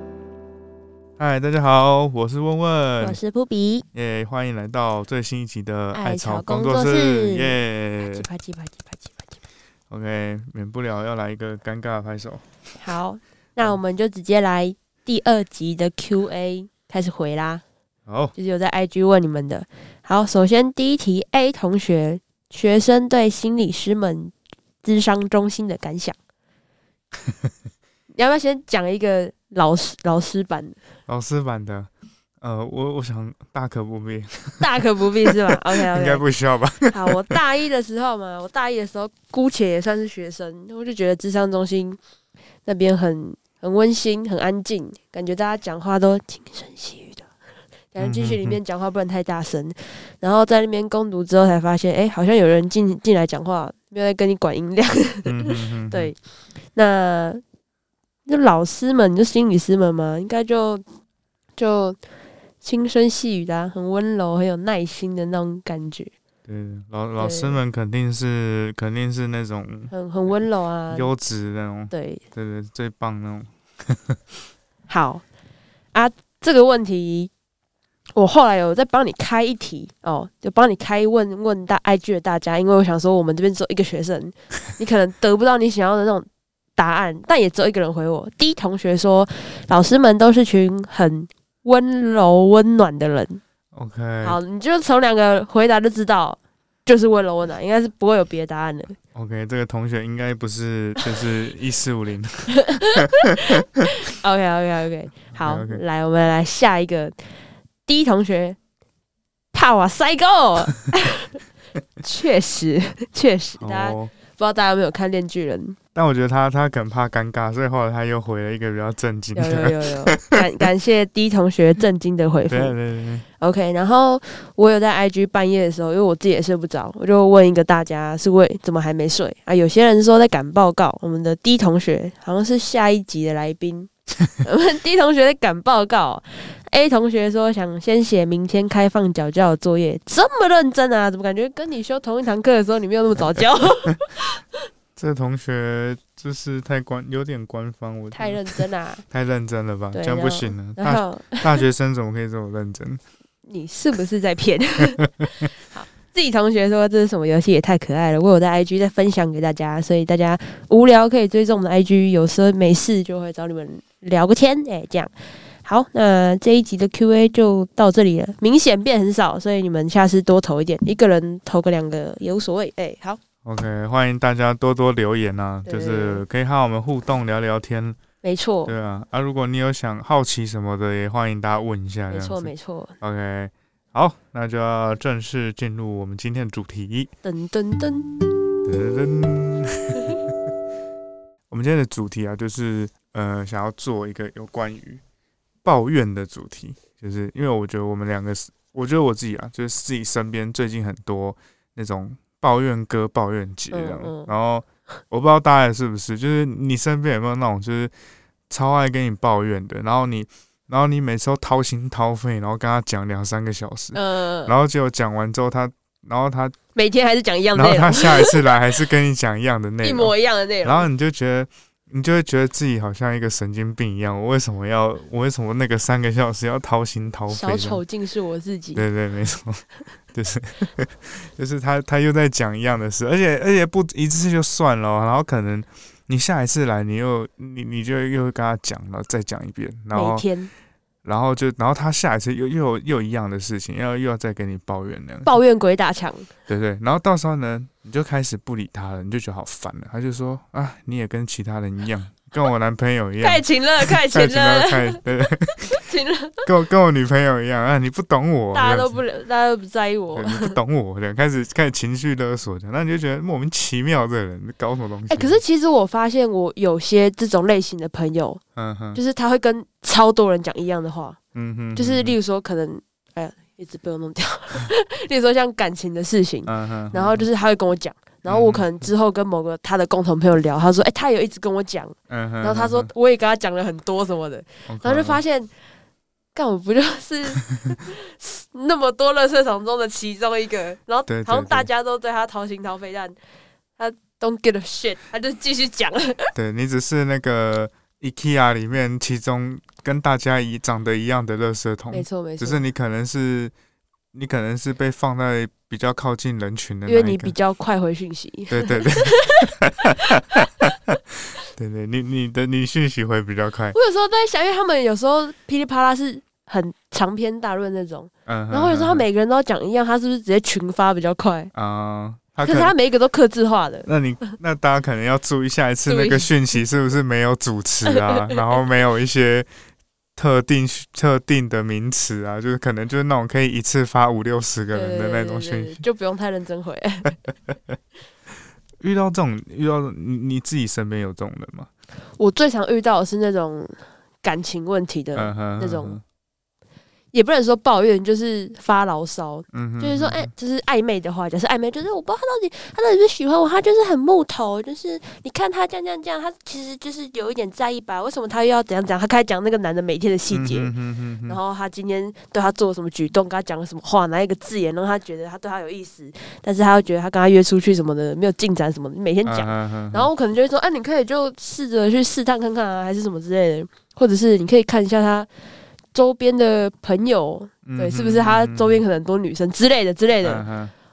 嗨，大家好，我是问我问，是扑比，耶欢迎来到最新一集的艾艾草草工工作作室，室耶、叽啪叽啪叽啪叽啪叽 OK，免不了要来一个尴尬的拍手。啪。好，那我们就直接来第二集的 Q&A 开始回啦，好，就是有在 IG 问你们的。好，首先第一题，A 同学，学生对心理师们智商中心的 感想，你要不要先讲一个老师老师版的？老师版的，呃，我我想大可不 必，大可不必是吧？OK 应该 OK 。不需 要吧？好，我大一的时候嘛，我大一的时候姑且也算是学生，我就觉得智商中心那边很很温馨、很安静，感觉大家讲话都轻声细语的，感觉嗯进去里面讲话不能太大声。然后在那边攻读之后才发现，哎、好像有人进进来讲话，没有在跟你管音量。嗯哼哼哼对，那就老师们，就心理师们嘛，应该就就轻声细语的啊、很温柔、很有耐心的那种感觉。对，老老师对们肯定是肯定是那种很很温柔啊。优质的那种，对，对对，最棒那种。好啊，这个问题我后来有再帮你开一题哦，就帮你开问问大 IG 的大家，因为我想说我们这边只有一个学生，你可能得不到你想要的那种。答案，但也只有一个人回我。第一同学说，老师们都是群很温柔温暖的人。 OK，好，你就从两个回答就知道，就是温柔温暖，应该是不会有别的答案的。 o k 这个同学应该不 是就是一四五零， OK OK OK，好 OK，OK 来，我们来下一个。第一同学，帕瓦塞狗， 确实确实，大家、哦。不知道大家有没有看《恋 巨人但我觉得他他可能怕尴尬，所以后来他又回了一个比较正经》？有有的。有有，感感谢第一同学震惊的回 复对。对对， OK，然后我有在 IG 半夜的时候，因为我自己也睡不着，我就问一个大家是为怎么还没睡啊？有些人说在赶报告，我们的 D 同学好像是下一集的来宾，我们 D 同学在赶报告，A 同学说想先写明天开放缴交的作业，这么认真啊？怎么感觉跟你修同一堂课的时候你没有那么早交？这个同学就是太官，有点官方，我觉太得认真啦、太认真了吧，对这样然不后行了。然大后 大学生怎么可以这么认真？你是不是在骗？ 好，自己同学说这是什么游戏也太可爱了，我有在 IG 再分享给大家，所以大家无聊可以追踪我们的 IG，有时候没事就会找你们聊个天，哎、这样。好，那这一集的 Q&A 就到这里了，明显变很少，所以你们下次多投一点，一个人投个两个也无所谓。哎、好， OK，欢迎大家多多留言啊，对就是可以和我们互动聊聊天，没错，对啊，啊，如果你有想好奇什么的，也欢迎大家问一下，没这错，样没子。错。 OK，好，那就要正式进入我们今天的主题。噔噔噔，噔 我们今天的主题啊，就是呃，想要做一个有关于抱怨的主题，就是因为我觉得我们两个是，我觉得我自己啊，就是自己身边最近很多那种抱怨哥、抱怨姐这样，嗯嗯然后我不知道大家是不是，就是你身边有没有那种就是超爱跟你抱怨的，然后你，然后你每次都掏心掏肺，然后跟他讲两三个小时，呃，然后结果讲完之后他，然后他，每天还是讲一样然后内容他，下一次来还是跟你讲一样的内 一容，模一样的内容。然后你就觉得，你就会觉得自己好像一个神经病一样。我为什么要，我为什么那个三个小时要掏心掏肺？小丑。竟是我自己。对对，没错， 就是就是他他又在讲一样的事，而且而且不一次就算了哦，然后可能你下一次来，你又你你就又跟他讲了，再讲一遍，然每后天然后就然后他下一次又又又一样的事情，要又要再跟你抱怨那样。抱怨鬼打墙，对对，然后到时候呢，你就开始不理他了，你就觉得好烦了。他就说啊，你也跟其他人一样，跟我男朋友一样太，勤 了，太勤太勤了，太对，对勤了，跟我跟我女朋友一样啊，你不懂我，大家这样都子不了，大家都不在意我。对你不懂我，这样开始开始情绪勒索的，那你就觉得莫名其妙，这个人搞什么东西？哎、可是其实我发现，我有些这种类型的朋友，嗯哼，就是他会跟超多人讲一样的话，嗯哼，就是嗯例如说，可能 哎呀，一直被我弄掉。例如说像感情的事情，哼，嗯哼，然后就是他会跟我讲，然后我可能之后跟某个他的共同朋友聊，他说，哎、他有一直跟我讲，嗯哼，然后他说嗯我也跟他讲了很多什么的，哼，然后就发现，现，干我不就是 那么多垃圾桶中的其中一个，然后对对好像大对家都对他掏心掏肺，但他 don't give a shit，他就继续讲，对你只是那个 IKEA 里面其中跟大家一长得一样的垃圾桶没，错没只错，是你可能是你可能是被放在比较靠近人群的那因一个，为你比较快回讯息，对对 对，对对，你你的你讯息会比较快，我有时候都在想，因为他们有时候噼里啪啦是很长篇大论那种，嗯哼，然后有时候他嗯哼每个人都要讲一样，他是不是直接群发比较快？啊，他可可是能他每一个都克制化的，那你那大家可能要注意下一次注意那个讯息是不是没有主持啊，然后没有一些特定特定的名词啊，就是可能就是那种可以一次发五六十个对对人的对那对种对讯对，息。就不用太认真回。 遇到这种遇到你你自己身边有这种人吗？我最常遇到的是那种感情问题的，嗯哼，那种也不能说抱怨，就是发牢骚，嗯哼，就是说，哎、就是暧昧的话，假设暧昧，就是我不知道他到底他到底是不是喜欢我，他就是很木头，就是你看他这样这样这样，他其实就是有一点在意吧？为什么他又要怎样怎样？他开始讲那个男的每天的细节，嗯哼哼哼然后他今天对他做了什么举动，跟他讲了什么话，哪一个字眼让他觉得他对他有意思，但是他又觉得他跟他约出去什么的没有进展什么的，每天讲。嗯哼哼然后我可能就会说，啊，你可以就试着去试探看看啊，还是什么之类的，或者是你可以看一下他周边的朋友，嗯哼对，是不是他周边可能很多女生之类的之类的嗯。哼